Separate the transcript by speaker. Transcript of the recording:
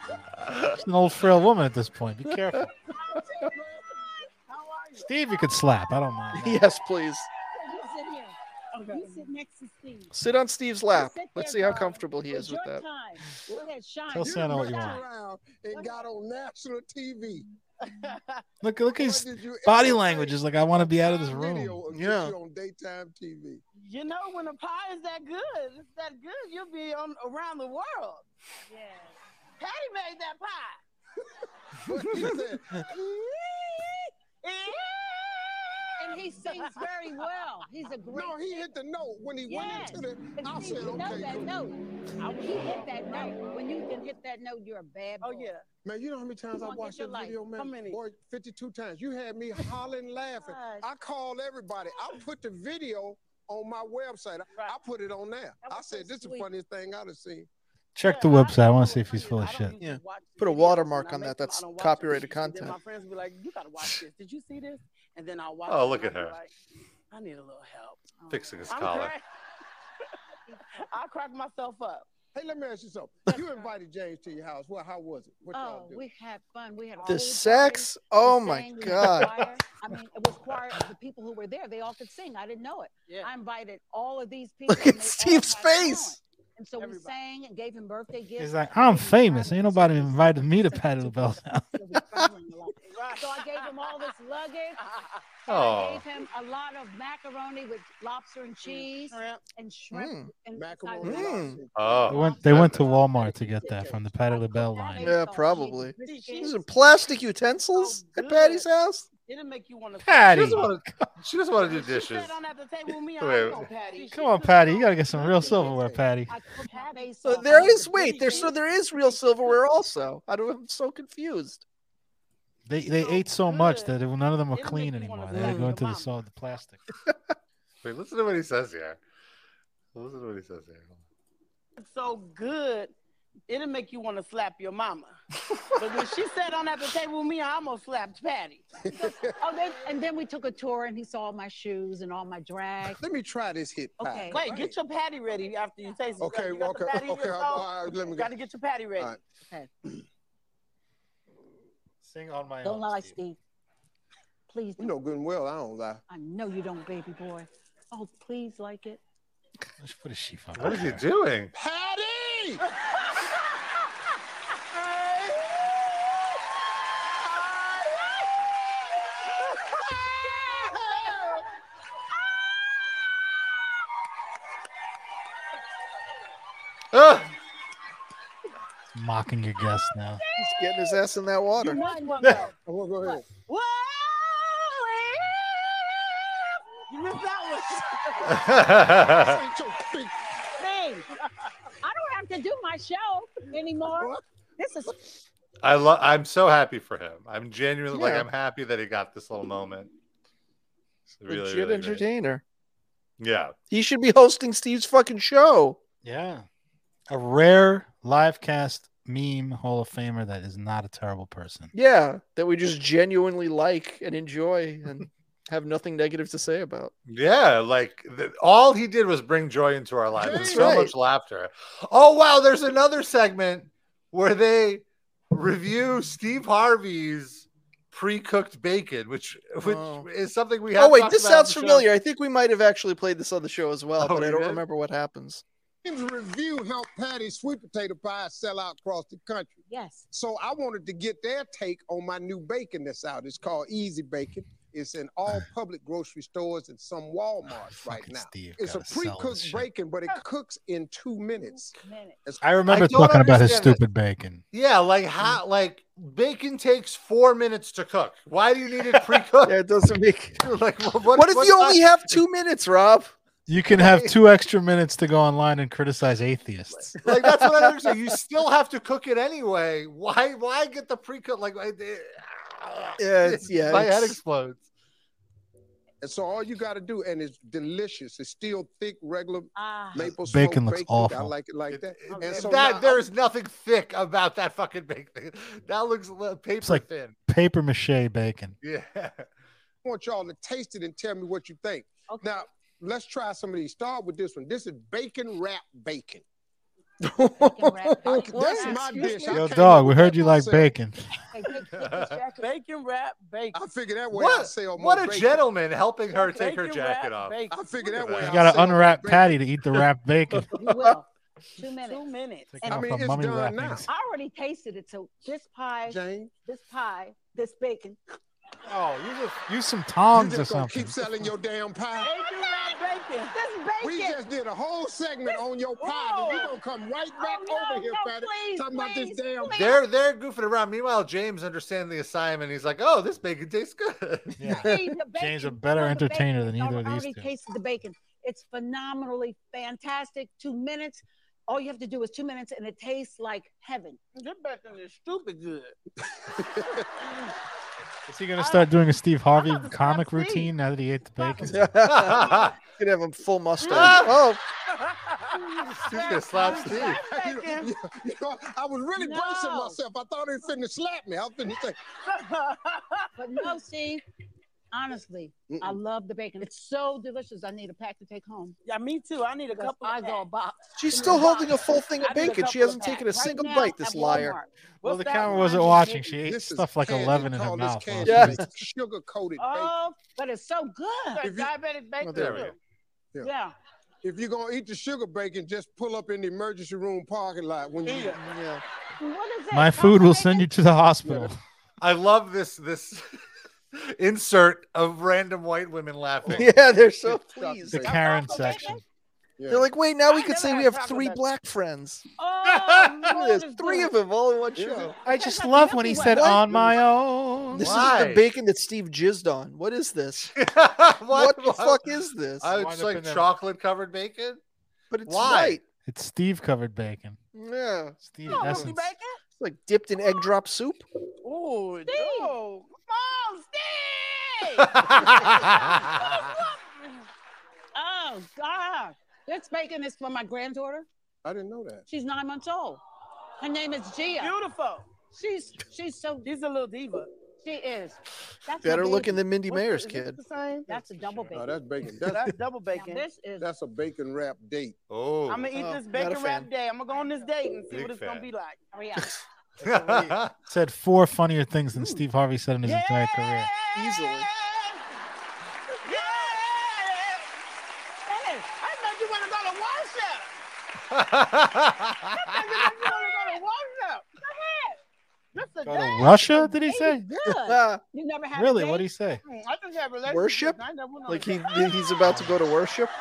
Speaker 1: She's an old frail woman at this point. Be careful. Steve, you could slap. I don't mind.
Speaker 2: Yes, please.
Speaker 3: You sit here. You sit sit next to Steve.
Speaker 2: Sit on Steve's lap.
Speaker 3: Sit
Speaker 2: Let's
Speaker 3: there,
Speaker 2: see how
Speaker 3: bro.
Speaker 2: comfortable he
Speaker 3: It
Speaker 2: is
Speaker 3: was
Speaker 2: with
Speaker 3: your
Speaker 2: that.
Speaker 3: time. You said shine.
Speaker 1: Tell
Speaker 3: You
Speaker 1: Santa what you
Speaker 3: shine.
Speaker 1: want.
Speaker 3: Around
Speaker 4: and got on national TV.
Speaker 1: Look, look at his
Speaker 4: Why did you
Speaker 1: body
Speaker 4: ever
Speaker 1: language is like, I want to be out of this
Speaker 4: video
Speaker 1: room.
Speaker 4: and put you on daytime TV?
Speaker 5: You know, when a pie is that good, it's that good, you'll be on around the world. Yeah. Patty made that pie.
Speaker 4: What he said,
Speaker 3: And he sings very well. He's a great.
Speaker 4: no, he hit the note when he
Speaker 3: Yes.
Speaker 4: went into the. I
Speaker 3: And see,
Speaker 4: said,
Speaker 3: you know
Speaker 4: okay,
Speaker 3: that
Speaker 4: cool.
Speaker 3: note. And He hit that note. When you can hit that note, you're a bad boy. Oh yeah.
Speaker 4: Man, you know how many times
Speaker 3: Come
Speaker 4: I
Speaker 3: on,
Speaker 4: watched
Speaker 3: get
Speaker 4: that video,
Speaker 3: your life.
Speaker 4: man?
Speaker 3: How many?
Speaker 4: Boy, 52 times. You had me hollering, laughing. I called everybody. I put the video on my website. I- I put it on there. I said, this is the funniest thing I've seen.
Speaker 1: Check the website. I want to see if he's full of shit.
Speaker 2: Yeah. Put a watermark on that. That's copyrighted
Speaker 5: Then
Speaker 2: content.
Speaker 5: my friends be like, "You gotta watch this. Did you see this?" And then I'll watch.
Speaker 6: Oh,
Speaker 5: it,
Speaker 6: look
Speaker 5: and
Speaker 6: at
Speaker 5: I'll be
Speaker 6: her.
Speaker 5: like, I need a little help. Oh,
Speaker 6: Fixing his
Speaker 5: I'm
Speaker 6: collar.
Speaker 5: crack- I crack myself up.
Speaker 4: Hey, let me ask you something. You invited James to your house. Well, how was it? What
Speaker 3: Oh,
Speaker 4: y'all do?
Speaker 3: we had fun. We had a pool
Speaker 2: The sex?
Speaker 3: party. We
Speaker 2: Oh, my
Speaker 3: sang, we had
Speaker 2: God.
Speaker 3: choir. I mean, it was choir. The people who were there, they all could sing. I didn't know it. I invited all of these people.
Speaker 2: Look
Speaker 3: and
Speaker 2: at
Speaker 3: they all
Speaker 2: Steve's
Speaker 3: had talent.
Speaker 2: face.
Speaker 3: And so we sang and gave him birthday gifts.
Speaker 1: He's like, I'm famous. Ain't nobody invited me to Patty LaBelle now.
Speaker 3: So I gave him all this luggage. And
Speaker 1: Oh.
Speaker 3: I gave him a lot of macaroni with lobster and cheese and Mm. shrimp
Speaker 4: Mm.
Speaker 3: and
Speaker 4: Macaroni
Speaker 3: besides that,
Speaker 6: Oh,
Speaker 1: They went, they went to Walmart to get that from the Patty LaBelle line.
Speaker 2: Yeah, probably. These are plastic utensils at Patty's house.
Speaker 5: It'll make you want to.
Speaker 1: Patty.
Speaker 6: She doesn't want to, she doesn't want to do dishes. Wait,
Speaker 1: Come on, Patty. You got to get some real silverware, Patty.
Speaker 2: So there is wait. There so there is real silverware also. I don't. I'm so confused.
Speaker 1: They, they ate so much that it- none of them are clean anymore. They had to go into the, salt, the plastic.
Speaker 6: wait, listen to what he says here. Listen to what he says here.
Speaker 5: It's so good, it'll make you want to slap your mama. but when she sat on at the table with me, I almost slapped Patty.
Speaker 3: Oh, then, and then we took a tour and he saw all my shoes and all my drag.
Speaker 4: Let me try this hit pie.
Speaker 3: Okay.
Speaker 5: Wait, get your patty ready after you taste it.
Speaker 4: Okay,
Speaker 5: You got the
Speaker 4: okay,
Speaker 5: patty in
Speaker 4: okay,
Speaker 5: your
Speaker 4: I-
Speaker 5: mouth?
Speaker 4: all right, let me go.
Speaker 5: Gotta get your patty ready.
Speaker 4: All
Speaker 3: Okay.
Speaker 1: Sing on my
Speaker 3: Don't lie, Steve. Please.
Speaker 4: You know good and well I don't lie.
Speaker 3: I know you don't, baby boy. Oh, please like it.
Speaker 1: What is she fucking?
Speaker 6: What is he doing?
Speaker 4: Patty!
Speaker 1: Mocking your guests now.
Speaker 2: He's getting his ass in that water.
Speaker 4: I want to go ahead.
Speaker 5: You missed
Speaker 3: that
Speaker 4: one.
Speaker 3: Hey, I don't have to do my show anymore. This is
Speaker 6: I love. I'm so happy for him. I'm genuinely like
Speaker 2: Yeah.
Speaker 6: I'm happy that he got this little moment. It's Really,
Speaker 2: Legit
Speaker 6: really great.
Speaker 2: entertainer.
Speaker 6: Yeah.
Speaker 2: He should be hosting Steve's fucking show.
Speaker 1: Yeah. A rare live cast meme Hall of Famer that is not a terrible person.
Speaker 2: Yeah, that we just genuinely like and enjoy and have nothing negative to say about.
Speaker 6: Yeah, like the, all he did was bring joy into our lives.
Speaker 2: That's
Speaker 6: There's so
Speaker 2: right.
Speaker 6: much laughter. Oh wow, there's another segment where they review Steve Harvey's pre-cooked bacon, which which
Speaker 2: Oh.
Speaker 6: is something we have.
Speaker 2: Oh wait,
Speaker 6: talked
Speaker 2: this
Speaker 6: about on
Speaker 2: sounds
Speaker 6: the show.
Speaker 2: familiar. I think we might have actually played this on the show as well,
Speaker 6: Oh,
Speaker 2: but I
Speaker 6: we
Speaker 2: don't
Speaker 6: did?
Speaker 2: remember what happens.
Speaker 4: His review helped Patty's sweet potato pie sell out across the country.
Speaker 3: Yes.
Speaker 4: So I wanted to get their take on my new bacon that's out. It's called Easy Bacon. It's in all public grocery stores and some Walmarts right now.
Speaker 1: Steve
Speaker 4: it's a
Speaker 1: gotta sell this
Speaker 4: pre-cooked
Speaker 1: shit.
Speaker 4: bacon, but it cooks in two minutes. It's-
Speaker 1: I remember
Speaker 6: don't
Speaker 1: talking about his
Speaker 6: understand
Speaker 1: stupid bacon.
Speaker 6: Yeah, like how like bacon takes four minutes to cook. Why do you need it pre-cooked?
Speaker 2: yeah, it doesn't make.
Speaker 6: like what,
Speaker 2: What, if you only have two minutes, Rob?
Speaker 1: You can have two extra minutes to go online and criticize atheists.
Speaker 6: like that's what I don't understand. You still have to cook it anyway. Why? Why get the pre-cooked? Like, I,
Speaker 2: Yeah, it's- yeah,
Speaker 6: my head
Speaker 2: it's-
Speaker 6: explodes.
Speaker 4: And so all you got to do, and it's delicious. It's still thick, regular maple smoked
Speaker 1: Bacon looks
Speaker 4: I
Speaker 1: awful.
Speaker 4: like it like that. And so
Speaker 6: that
Speaker 4: now-
Speaker 6: there is nothing thick about that fucking bacon. That looks li- paper
Speaker 1: It's like
Speaker 6: thin.
Speaker 1: paper mache bacon.
Speaker 6: Yeah.
Speaker 4: I want y'all to taste it and tell me what you think. Now, let's try some of these. Start with this one. This is bacon wrap bacon.
Speaker 3: bacon wrap.
Speaker 4: That's my dish. I
Speaker 1: Yo,
Speaker 4: came
Speaker 1: dog,
Speaker 4: up
Speaker 1: we
Speaker 4: with
Speaker 1: heard
Speaker 4: that
Speaker 1: you like
Speaker 4: myself.
Speaker 1: bacon.
Speaker 3: Hey, take
Speaker 5: Bacon wrap, bacon.
Speaker 4: I figure that way. I'll
Speaker 6: What,
Speaker 4: sell more
Speaker 6: what a
Speaker 4: bacon.
Speaker 6: gentleman helping her take her
Speaker 4: Bacon
Speaker 6: jacket
Speaker 4: wrap,
Speaker 6: off.
Speaker 4: bacon. I figure that
Speaker 6: Look at
Speaker 4: way.
Speaker 1: You
Speaker 4: I'll
Speaker 1: got
Speaker 4: sell
Speaker 1: to
Speaker 4: more
Speaker 1: unwrap
Speaker 4: bacon.
Speaker 1: Patty to eat the wrapped bacon.
Speaker 3: You will. Two minutes.
Speaker 5: Two minutes.
Speaker 1: Taking I off mean, a it's mummy done wrap, now. niggas.
Speaker 3: I already tasted it. So this pie, this pie, this bacon.
Speaker 4: Oh, you just
Speaker 1: Use some
Speaker 4: you
Speaker 1: tongs
Speaker 4: just
Speaker 1: or
Speaker 4: gonna
Speaker 1: something.
Speaker 4: Keep selling your damn pie.
Speaker 5: bacon.
Speaker 4: We just did a whole segment on your pie, and you gonna come right back
Speaker 3: Oh,
Speaker 4: over here, Patty, talking about this damn.
Speaker 6: They're they're goofing around. Meanwhile, James understands the assignment. He's like, "Oh, this bacon tastes good."
Speaker 1: James a
Speaker 2: um,
Speaker 1: better entertainer than either of
Speaker 3: I
Speaker 1: these
Speaker 3: already
Speaker 1: two.
Speaker 3: tasted the bacon. It's phenomenally fantastic. Two minutes. All you have to do is two minutes, and it tastes like heaven.
Speaker 5: This bacon is stupid good.
Speaker 1: Is he gonna start doing a Steve Harvey comic routine now that he ate the bacon?
Speaker 2: could have him full mustache. oh,
Speaker 6: He's gonna slap Steve.
Speaker 4: You, you know, I was really bracing myself. I thought he was finna slap me. I was finna say,
Speaker 3: but no, Steve. Honestly, I love the bacon. It's so delicious. I need a pack to take home.
Speaker 5: Yeah, me too. I need a couple.
Speaker 3: I go a box.
Speaker 2: she's
Speaker 3: Give me
Speaker 2: still
Speaker 3: box.
Speaker 2: holding a full thing
Speaker 3: I
Speaker 2: of
Speaker 3: need a
Speaker 2: bacon.
Speaker 3: couple
Speaker 2: She hasn't
Speaker 3: of
Speaker 2: taken a
Speaker 3: packs. Right
Speaker 2: single
Speaker 3: now
Speaker 2: bite. This
Speaker 3: at
Speaker 2: liar.
Speaker 3: Walmart.
Speaker 1: Well, the
Speaker 2: that
Speaker 1: camera
Speaker 2: one
Speaker 1: wasn't
Speaker 2: you
Speaker 1: watching.
Speaker 2: did?
Speaker 1: She ate
Speaker 2: This is
Speaker 1: stuff like
Speaker 2: candy.
Speaker 1: eleven in
Speaker 2: Call
Speaker 1: her
Speaker 2: this
Speaker 1: mouth.
Speaker 2: candy.
Speaker 1: while she was-
Speaker 4: sugar coated
Speaker 3: Oh, but it's so good.
Speaker 4: If you-
Speaker 5: diabetic
Speaker 4: bacon. There we go.
Speaker 3: Yeah.
Speaker 4: bacon. If you're gonna eat the sugar bacon, just pull up in the emergency room parking lot when you.
Speaker 2: Yeah.
Speaker 3: What is
Speaker 1: My food will send you to the hospital.
Speaker 6: I love this this insert of random white women laughing.
Speaker 2: Yeah, they're so pleased.
Speaker 1: The Karen section.
Speaker 2: They're like, wait, now we could say we have three black friends.
Speaker 3: Oh,
Speaker 2: There's three of them all in one show.
Speaker 1: I just love when he said
Speaker 2: What?
Speaker 1: on my own.
Speaker 2: This is the bacon that Steve jizzed on. What is this?
Speaker 6: what,
Speaker 2: the fuck is this?
Speaker 6: I, it's like chocolate covered bacon.
Speaker 2: But it's
Speaker 6: Why?
Speaker 2: white.
Speaker 1: It's Steve covered bacon.
Speaker 2: Yeah.
Speaker 1: Steve Oh, Essence. really bacon?
Speaker 2: It's like dipped in egg drop soup.
Speaker 5: Oh, no. Come on, Steve.
Speaker 3: Oh God, this bacon is for my granddaughter.
Speaker 4: I didn't know that.
Speaker 3: She's nine months old. Her name is Gia.
Speaker 5: Beautiful.
Speaker 3: She's she's so.
Speaker 5: She's a little diva.
Speaker 3: She is. That's my
Speaker 2: Better looking
Speaker 3: baby.
Speaker 2: than Mindy Mayer's
Speaker 3: is this
Speaker 2: kid.
Speaker 3: the same? That's a double bacon.
Speaker 4: No, that's bacon.
Speaker 3: That's
Speaker 4: That's
Speaker 5: double bacon.
Speaker 3: This is
Speaker 4: That's a bacon wrap date.
Speaker 6: Oh.
Speaker 5: I'm gonna eat this bacon wrap day. I'm gonna go on this date and see
Speaker 4: Big
Speaker 5: what it's gonna
Speaker 4: fan.
Speaker 5: be like.
Speaker 3: Hurry up.
Speaker 1: Said four funnier things than Steve Harvey said in his entire career.
Speaker 2: Easily.
Speaker 5: Hey, I thought you wanna go to worship. I thought you wanna go to worship. Go ahead. Just a
Speaker 1: Go to
Speaker 5: date.
Speaker 1: Russia? Did he say?
Speaker 5: Good. You never had a
Speaker 1: Really?
Speaker 5: date?
Speaker 1: What'd he say?
Speaker 5: Mm, I just had relationships.
Speaker 2: Worship?
Speaker 5: I never went on a
Speaker 2: Like
Speaker 5: date.
Speaker 2: he he's about to go to worship.